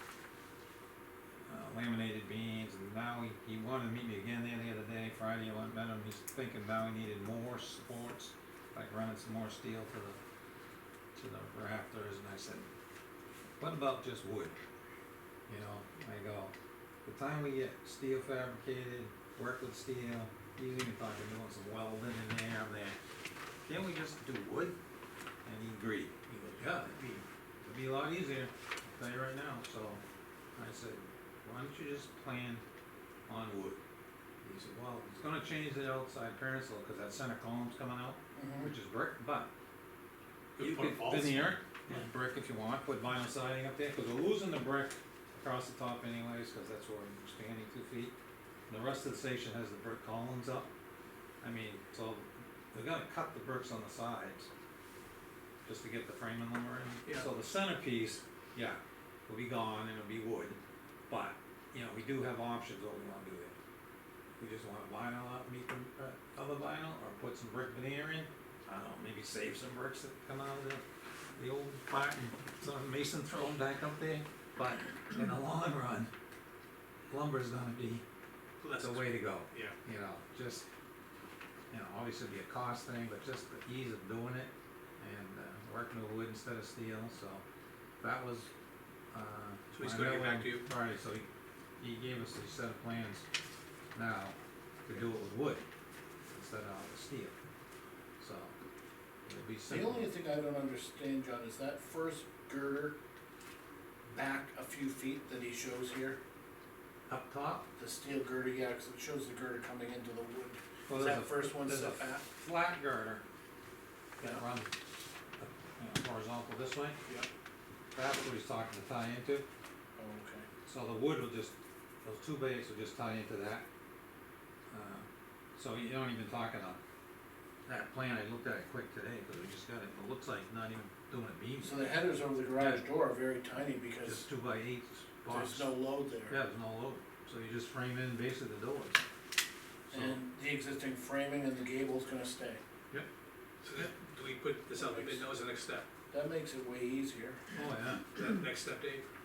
uh, laminated beams, and now he, he wanted to meet me again there the other day, Friday, I went and met him, he's thinking now he needed more supports, like running some more steel to the, to the rafters, and I said, what about just wood? You know, I go, the time we get steel fabricated, work with steel, he's even talking doing some welding in there, I'm there. Can't we just do wood? And he agreed. He goes, yeah, it'd be, it'd be a lot easier, I'll tell you right now, so I said, why don't you just plan on wood? He said, well, it's gonna change the outside appearance a little, cause that center column's coming out, Mm. which is brick, but Good you point, could false. veneer, with brick if you want, put vinyl siding up there, cause we're losing the brick across the top anyways, cause that's where we're expanding two feet. And the rest of the station has the brick columns up, I mean, so they're gonna cut the bricks on the sides just to get the framing lumber in. Yeah. So the centerpiece, yeah, will be gone and it'll be wood, but, you know, we do have options what we wanna do there. We just wanna vinyl up, meet the, uh, other vinyl, or put some brick veneer in, I don't know, maybe save some bricks that come out of the, the old part and some mason throw them back up there, but in the long run, lumber's gonna be Less the way to go Yeah. you know, just, you know, obviously it'd be a cost thing, but just the ease of doing it and uh, working with wood instead of steel, so that was, uh. So he's my gonna get memo back to you? Friday, so he, he gave us a set of plans now to do it with wood instead of steel, so it'll be The simple. only thing I don't understand, John, is that first girder back a few feet that he shows here, Up top, the steel girder, yeah, cause it shows the girder coming into the wood. well, Is Oh, that there's a first one there's a set back? flat girder that Yeah. runs, uh, you know, horizontal this way, Yeah. that's what he's talking to tie into. Oh, okay. So the wood will just, those two bays will just tie into that. Uh, So you don't even talking on that plan, I looked at it quick today, because we just got it, it looks like not even doing a beam, So the headers over the garage door are very tiny because just two by eights box. there's no load Yeah, there. there's no load, so you just frame in basically the doors. So, And the existing framing and the gable's gonna stay. So that, do we put this out, the bid? that was the next step, That makes it way easier. oh yeah, Is that the next step, Dave?